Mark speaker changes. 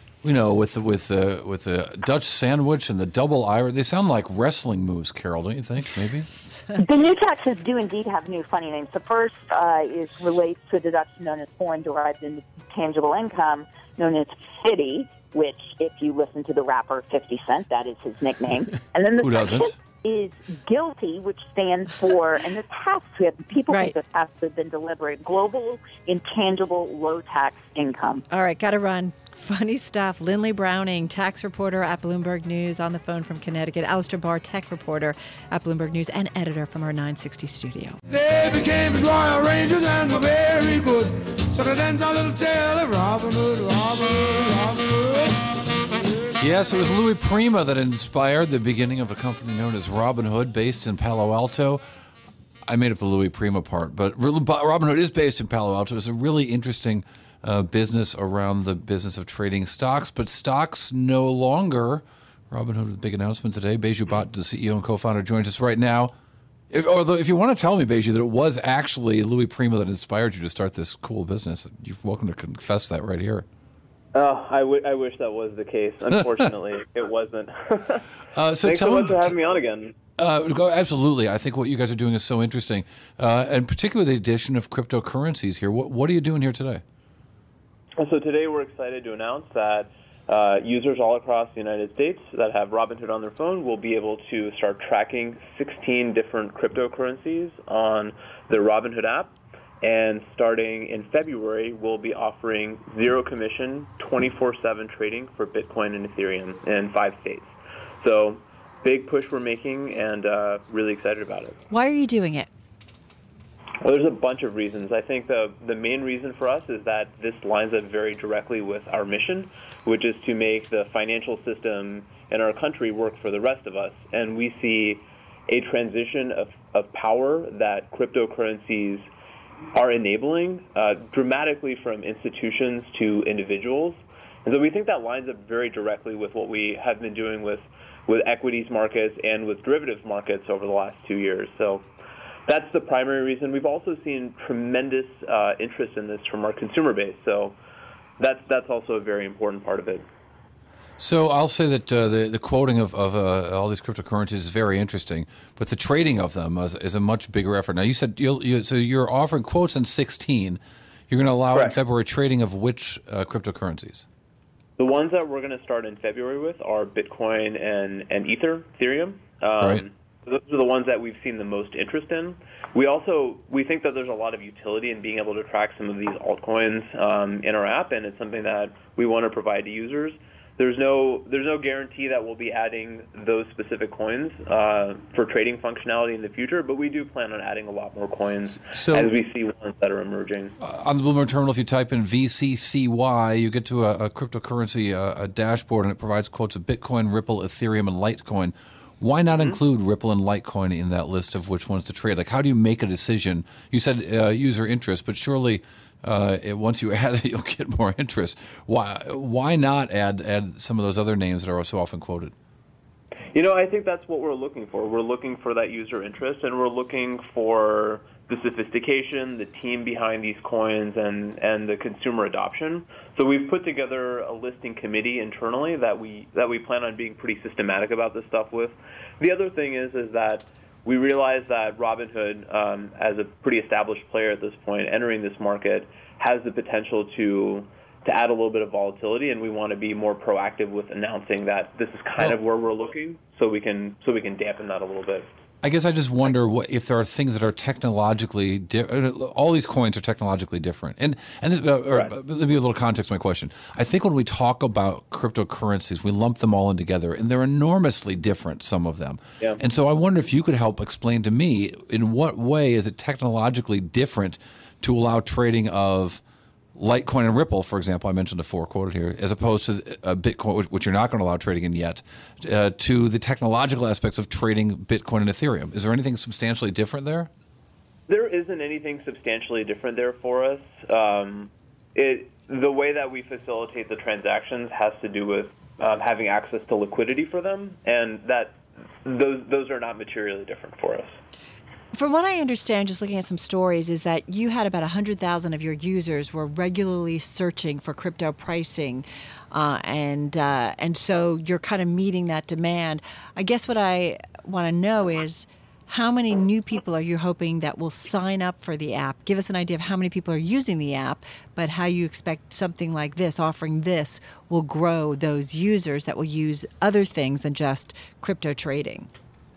Speaker 1: you know, with the, with the with the Dutch sandwich and the double Irish, they sound like wrestling moves. Carol, don't you think? Maybe.
Speaker 2: The new taxes do indeed have new funny names. The first uh, is relates to a deduction known as foreign derived intangible income, known as FDII, which, if you listen to the rapper 50 Cent, that is his nickname. And then the
Speaker 1: Who doesn't?
Speaker 2: Is GILTI, which stands for, and this has to have, people
Speaker 3: Right.
Speaker 2: think this has to have been deliberate, global intangible low tax income.
Speaker 3: All right, got to run. Funny stuff. Lynnley Browning, tax reporter at Bloomberg News on the phone from Connecticut. Alistair Barr, tech reporter at Bloomberg News and editor from our 960 studio.
Speaker 4: They became Royal Rangers and were very good. So they danced a little tale of Robin Hood, Robin Hood, Robin Hood.
Speaker 1: Yes, it was Louis Prima that inspired the beginning of a company known as Robinhood, based in Palo Alto. I made up the Louis Prima part, but Robinhood is based in Palo Alto. It's a really interesting uh, business around the business of trading stocks, but stocks no longer Robinhood with a big announcement today. Baiju Bhatt, the CEO and co-founder, joins us right now. If, although, if you want to tell me, Baiju, that it was actually Louis Prima that inspired you to start this cool business, you're welcome to confess that right here.
Speaker 5: Oh, I, w- I wish that was the case. Unfortunately, it wasn't.
Speaker 1: Uh, so
Speaker 5: Thanks
Speaker 1: tell
Speaker 5: so much for having me on again.
Speaker 1: Uh, go- absolutely. I think what you guys are doing is so interesting, uh, and particularly the addition of cryptocurrencies here. What, what are you doing here today?
Speaker 5: So today we're excited to announce that uh, users all across the United States that have Robinhood on their phone will be able to start tracking 16 different cryptocurrencies on the Robinhood app. And starting in February, we'll be offering zero commission, 24/7 trading for Bitcoin and Ethereum in five states. So, big push we're making, and uh, really excited about it.
Speaker 3: Why are you doing it?
Speaker 5: Well, there's a bunch of reasons. I think the the main reason for us is that this lines up very directly with our mission, which is to make the financial system in our country work for the rest of us. And we see a transition of, of power that cryptocurrencies are enabling uh, dramatically from institutions to individuals. And so we think that lines up very directly with what we have been doing with, with equities markets and with derivatives markets over the last two years. So that's the primary reason. We've also seen tremendous uh, interest in this from our consumer base. So that's, that's also a very important part of it.
Speaker 1: So I'll say that uh, the the quoting of, of uh, all these cryptocurrencies is very interesting, but the trading of them is, is a much bigger effort. Now you said you'll, you so you're offering quotes on 16. You're going to allow
Speaker 5: Correct.
Speaker 1: in February trading of which uh, cryptocurrencies?
Speaker 5: The ones that we're going to start in February with are Bitcoin and, and Ether, Ethereum. Um,
Speaker 1: Right.
Speaker 5: Those are the ones that we've seen the most interest in. We also we think that there's a lot of utility in being able to track some of these altcoins um, in our app, and it's something that we want to provide to users. There's no there's no guarantee that we'll be adding those specific coins uh, for trading functionality in the future, but we do plan on adding a lot more coins
Speaker 1: So-
Speaker 5: as we see ones that are emerging.
Speaker 1: on the Bloomberg terminal, if you type in VCCY, you get to a, a cryptocurrency uh, a dashboard, and it provides quotes of Bitcoin, Ripple, Ethereum, and Litecoin. Why not include Ripple and Litecoin in that list of which ones to trade? Like, how do you make a decision? You said uh, user interest, but surely uh, it, once you add it, you'll get more interest. Why? Why not add add some of those other names that are so often quoted?
Speaker 5: You know, I think that's what we're looking for. We're looking for that user interest, and we're looking for the sophistication, the team behind these coins, and and the consumer adoption. So we've put together a listing committee internally that we that we plan on being pretty systematic about this stuff with. The other thing is is that we realize that Robinhood, um, as a pretty established player at this point, entering this market, has the potential to to add a little bit of volatility, and we want to be more proactive with announcing that this is kind
Speaker 1: Well-
Speaker 5: of where we're looking, so we can so we can dampen that a little bit.
Speaker 1: I guess I just wonder what, if there are things that are technologically di- uh, all these coins are technologically different. And and this, uh, or,
Speaker 5: Right.
Speaker 1: uh, let me give a little context to my question. I think when we talk about cryptocurrencies, we lump them all in together, and they're enormously different. Some of them.
Speaker 5: Yeah.
Speaker 1: And so I wonder if you could help explain to me in what way is it technologically different to allow trading of Litecoin and Ripple, for example, I mentioned the four quoted here, as opposed to uh, Bitcoin, which, which you're not going to allow trading in yet, uh, to the technological aspects of trading Bitcoin and Ethereum. Is there anything substantially different there?
Speaker 5: There isn't anything substantially different there for us. Um, it the way that we facilitate the transactions has to do with um, having access to liquidity for them, and that those those are not materially different for us.
Speaker 3: From what I understand, just looking at some stories, is that you had about 100,000 of your users were regularly searching for crypto pricing. Uh, and uh, and so you're kind of meeting that demand. I guess what I want to know is how many new people are you hoping that will sign up for the app? Give us an idea of how many people are using the app, but how you expect something like this, offering this, will grow those users that will use other things than just crypto trading.